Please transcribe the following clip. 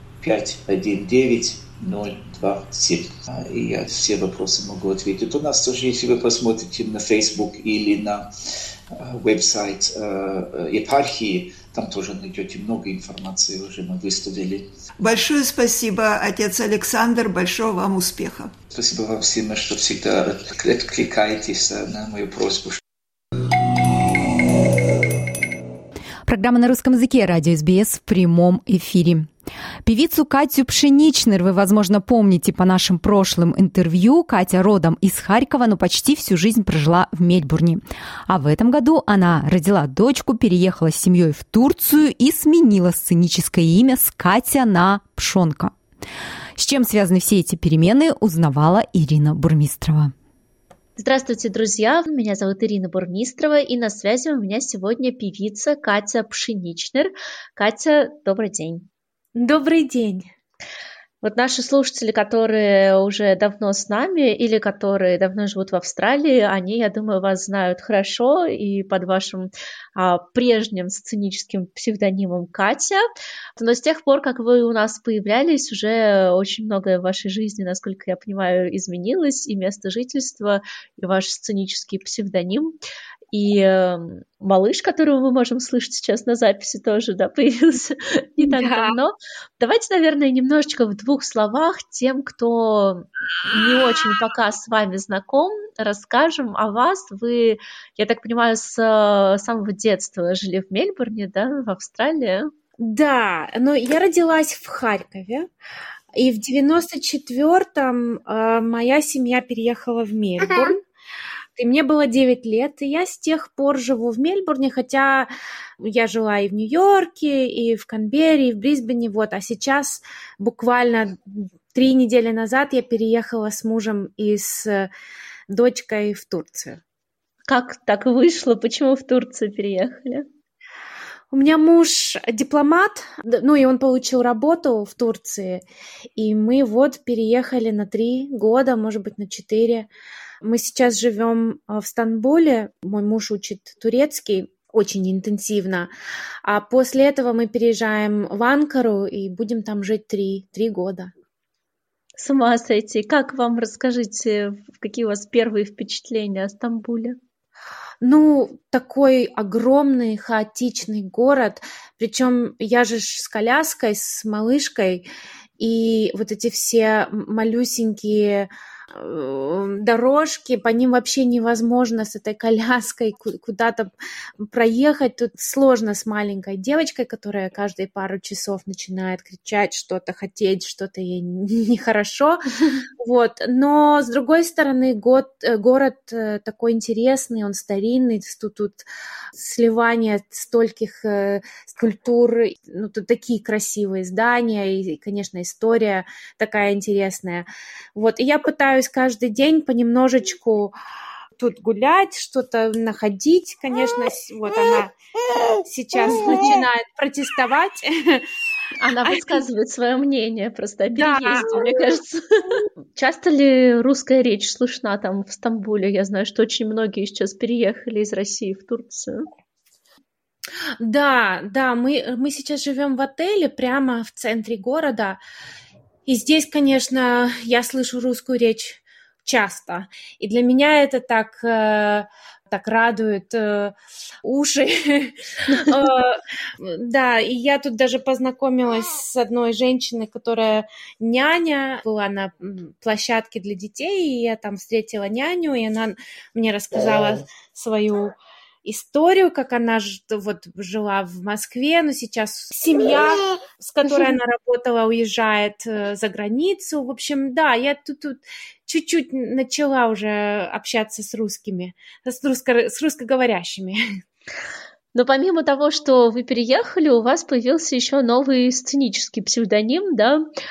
519 027. И я все вопросы могу ответить. У нас тоже, если вы посмотрите на Facebook или на веб-сайт епархии, там тоже найдете много информации, уже мы выставили. Большое спасибо, отец Александр, большого вам успеха. Спасибо вам всем, что всегда откликаетесь на мою просьбу. Программа на русском языке «Радио СБС» в прямом эфире. Певицу Катю Пшеничнер вы, возможно, помните по нашим прошлым интервью. Катя родом из Харькова, но почти всю жизнь прожила в Мельбурне. А в этом году она родила дочку, переехала с семьей в Турцию и сменила сценическое имя с Катя на Пшонка. С чем связаны все эти перемены, узнавала Ирина Бурмистрова. Здравствуйте, друзья! Меня зовут Ирина Бурмистрова, и на связи у меня сегодня певица Катя Пшеничнер. Катя, добрый день! Добрый день! Вот наши слушатели, которые уже давно с нами или которые давно живут в Австралии, они, я думаю, вас знают хорошо и под вашим а, прежним сценическим псевдонимом Катя. Но с тех пор, как вы у нас появлялись, уже очень многое в вашей жизни, насколько я понимаю, изменилось, и место жительства, и ваш сценический псевдоним. И э, малыш, которого мы можем слышать сейчас на записи, тоже да, появился не так да. давно. Давайте, наверное, немножечко в двух словах тем, кто не очень пока с вами знаком, расскажем о вас. Вы, я так понимаю, с самого детства жили в Мельбурне, да, в Австралии? Да, но я родилась в Харькове. И в 94-м э, моя семья переехала в Мельбурн. И мне было 9 лет, и я с тех пор живу в Мельбурне, хотя я жила и в Нью-Йорке, и в Канберре, и в Брисбене, вот, а сейчас буквально три недели назад я переехала с мужем и с дочкой в Турцию. Как так вышло? Почему в Турцию переехали? У меня муж дипломат, ну и он получил работу в Турции, и мы вот переехали на три года, может быть, на четыре. Мы сейчас живем а, в Стамбуле. Мой муж учит турецкий очень интенсивно. А после этого мы переезжаем в Анкару и будем там жить три, три года. С ума сойти. Как вам, расскажите, какие у вас первые впечатления о Стамбуле? Ну, такой огромный, хаотичный город. Причем я же с коляской, с малышкой, и вот эти все малюсенькие дорожки, по ним вообще невозможно с этой коляской куда-то проехать. Тут сложно с маленькой девочкой, которая каждые пару часов начинает кричать, что-то хотеть, что-то ей нехорошо. Вот. Но, с другой стороны, год, э, город э, такой интересный, он старинный, тут, тут сливание стольких э, скульптур, ну, тут такие красивые здания, и, конечно, история такая интересная. Вот. И я пытаюсь стараюсь каждый день понемножечку тут гулять, что-то находить. Конечно, вот она сейчас начинает протестовать. Она высказывает свое мнение просто о переезде, да. мне кажется. Часто ли русская речь слышна там в Стамбуле? Я знаю, что очень многие сейчас переехали из России в Турцию. Да, да, мы, мы сейчас живем в отеле прямо в центре города. И здесь, конечно, я слышу русскую речь часто. И для меня это так, э, так радует э, уши. Э, да, и я тут даже познакомилась с одной женщиной, которая няня, была на площадке для детей, и я там встретила няню, и она мне рассказала свою историю, как она вот жила в Москве, но сейчас семья, с которой она работала, уезжает э, за границу. В общем, да, я тут, тут чуть-чуть начала уже общаться с русскими, с, русско, с русскоговорящими. Но помимо того, что вы переехали, у вас появился еще новый сценический псевдоним, да,